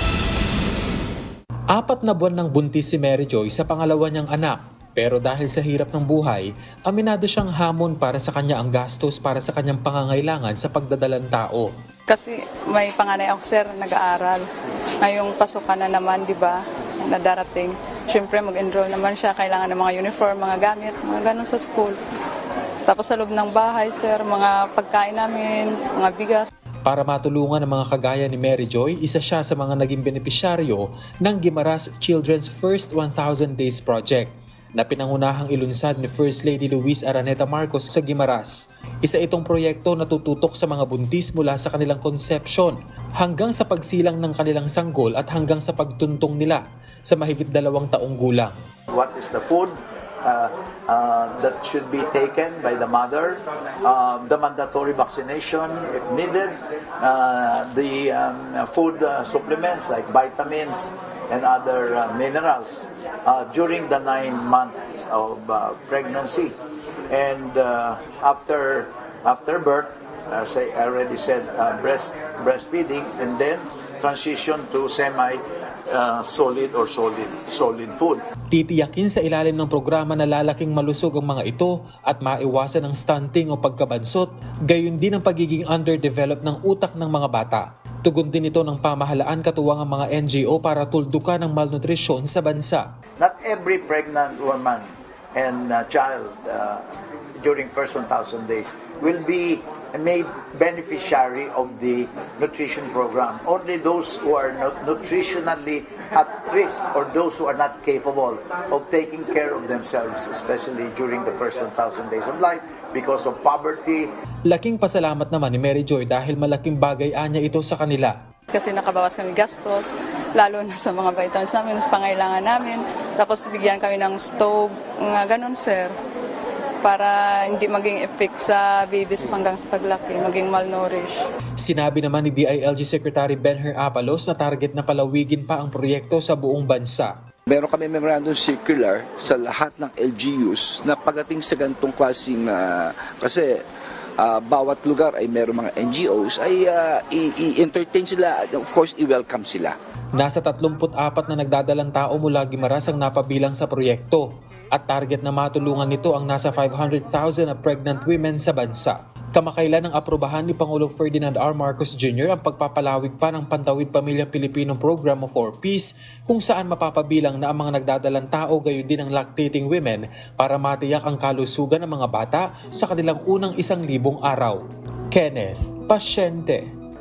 Apat na buwan ng buntis si Mary Joy sa pangalawa niyang anak. Pero dahil sa hirap ng buhay, aminado siyang hamon para sa kanya ang gastos para sa kanyang pangangailangan sa pagdadalang tao. Kasi may panganay ako, sir, nag-aaral. Ngayong pasukan na naman, di ba, na darating. Siyempre, mag-enroll naman siya. Kailangan ng mga uniform, mga gamit, mga ganun sa school. Tapos sa loob ng bahay, sir, mga pagkain namin, mga bigas. Para matulungan ang mga kagaya ni Mary Joy, isa siya sa mga naging benepisyaryo ng Gimaras Children's First 1,000 Days Project na pinangunahang ilunsad ni First Lady Luis Araneta Marcos sa Gimaras. Isa itong proyekto na tututok sa mga buntis mula sa kanilang conception hanggang sa pagsilang ng kanilang sanggol at hanggang sa pagtuntong nila sa mahigit dalawang taong gulang. what is the food uh, uh, that should be taken by the mother, um, the mandatory vaccination if needed, uh, the um, food uh, supplements like vitamins and other uh, minerals uh, during the nine months of uh, pregnancy. And uh, after after birth, as I already said, uh, breast breastfeeding, and then transition to semi uh, solid or solid solid food. Titiyakin sa ilalim ng programa na lalaking malusog ang mga ito at maiwasan ang stunting o pagkabansot, gayon din ang pagiging underdeveloped ng utak ng mga bata. Tugon din ito ng pamahalaan katuwang ang mga NGO para tuldukan ang malnutrisyon sa bansa. Not every pregnant woman and uh, child uh, during first 1,000 days will be made beneficiary of the nutrition program. Only those who are not nutritionally at risk or those who are not capable of taking care of themselves, especially during the first 1,000 days of life because of poverty, Laking pasalamat naman ni Mary Joy dahil malaking bagay anya ito sa kanila. Kasi nakabawas kami gastos, lalo na sa mga vitamins namin, sa pangailangan namin. Tapos bigyan kami ng stove, mga ganun, sir. Para hindi maging effect sa babies hanggang sa paglaki, maging malnourished. Sinabi naman ni DILG Secretary Benher Apalos na target na palawigin pa ang proyekto sa buong bansa. Meron kami memorandum circular sa lahat ng LGUs na pagdating sa ganitong klaseng ah, kasi ah, bawat lugar ay meron mga NGOs ay i- i-entertain sila of course i-welcome sila. Nasa 34 na nagdadalang tao mula Gimaras ang napabilang sa proyekto at target na matulungan nito ang nasa 500,000 na pregnant women sa bansa. Kamakailan ang aprobahan ni Pangulong Ferdinand R. Marcos Jr. ang pagpapalawig pa ng Pantawid Pamilyang Pilipino Program for Peace kung saan mapapabilang na ang mga nagdadalang tao gayon din ang lactating women para matiyak ang kalusugan ng mga bata sa kanilang unang isang libong araw. Kenneth Pasyente